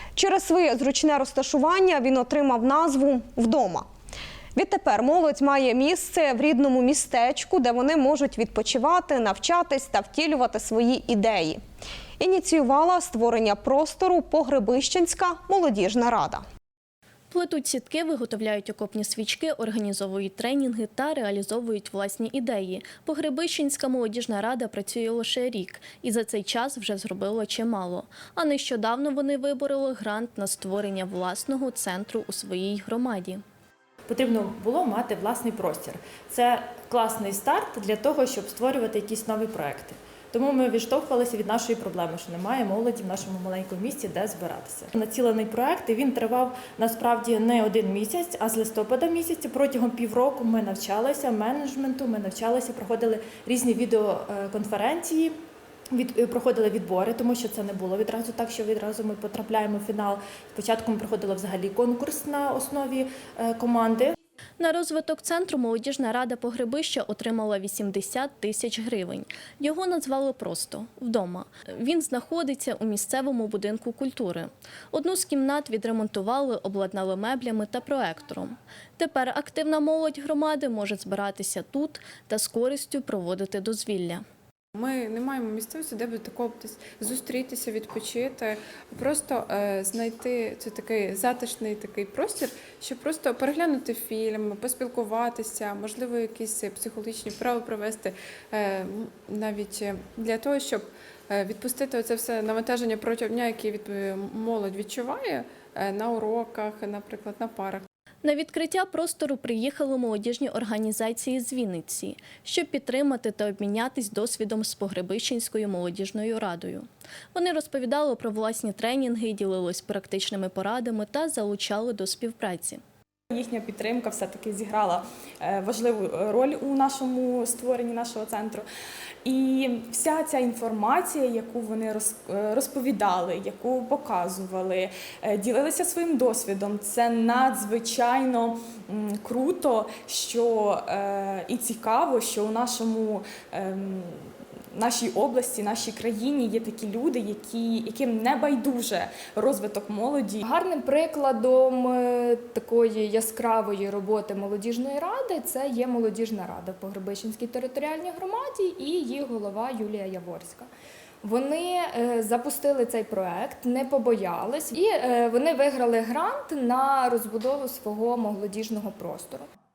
Через своє зручне розташування він отримав назву Вдома. Відтепер молодь має місце в рідному містечку, де вони можуть відпочивати, навчатись та втілювати свої ідеї. Ініціювала створення простору Погребищенська молодіжна рада. Плетуть сітки, виготовляють окопні свічки, організовують тренінги та реалізовують власні ідеї. Погребищенська молодіжна рада працює лише рік, і за цей час вже зробила чимало. А нещодавно вони вибороли грант на створення власного центру у своїй громаді. Потрібно було мати власний простір. Це класний старт для того, щоб створювати якісь нові проекти. Тому ми відштовхувалися від нашої проблеми, що немає молоді в нашому маленькому місті, де збиратися. Націлений проект і він тривав насправді не один місяць, а з листопада місяця. Протягом півроку ми навчалися менеджменту, ми навчалися, проходили різні відеоконференції. Від е, проходили відбори, тому що це не було відразу так, що відразу ми потрапляємо в фінал. Спочатку ми проходили взагалі конкурс на основі е, команди. На розвиток центру молодіжна рада Погребища отримала 80 тисяч гривень. Його назвали просто вдома. Він знаходиться у місцевому будинку культури. Одну з кімнат відремонтували, обладнали меблями та проектором. Тепер активна молодь громади може збиратися тут та з користю проводити дозвілля. Ми не маємо місцевості, де би такого зустрітися, відпочити, просто е, знайти це такий затишний такий простір, щоб просто переглянути фільм, поспілкуватися, можливо, якісь психологічні вправи провести е, навіть для того, щоб е, відпустити це все навантаження протягом дня, яке від, молодь відчуває е, на уроках, наприклад, на парах. На відкриття простору приїхали молодіжні організації з Вінниці, щоб підтримати та обмінятись досвідом з Погребищенською молодіжною радою. Вони розповідали про власні тренінги, ділились практичними порадами та залучали до співпраці. Їхня підтримка все-таки зіграла е, важливу роль у нашому створенні нашого центру. І вся ця інформація, яку вони е, розповідали, яку показували, е, ділилися своїм досвідом, це надзвичайно круто, що е, і цікаво, що у нашому. ем, нашій області, нашій країні є такі люди, які, яким не байдуже розвиток молоді. Гарним прикладом е, такої яскравої роботи молодіжної ради це є молодіжна рада по Гребищенській територіальній громаді і її голова Юлія Яворська. Вони е, запустили цей проект, не побоялись, і е, вони виграли грант на розбудову свого молодіжного простору.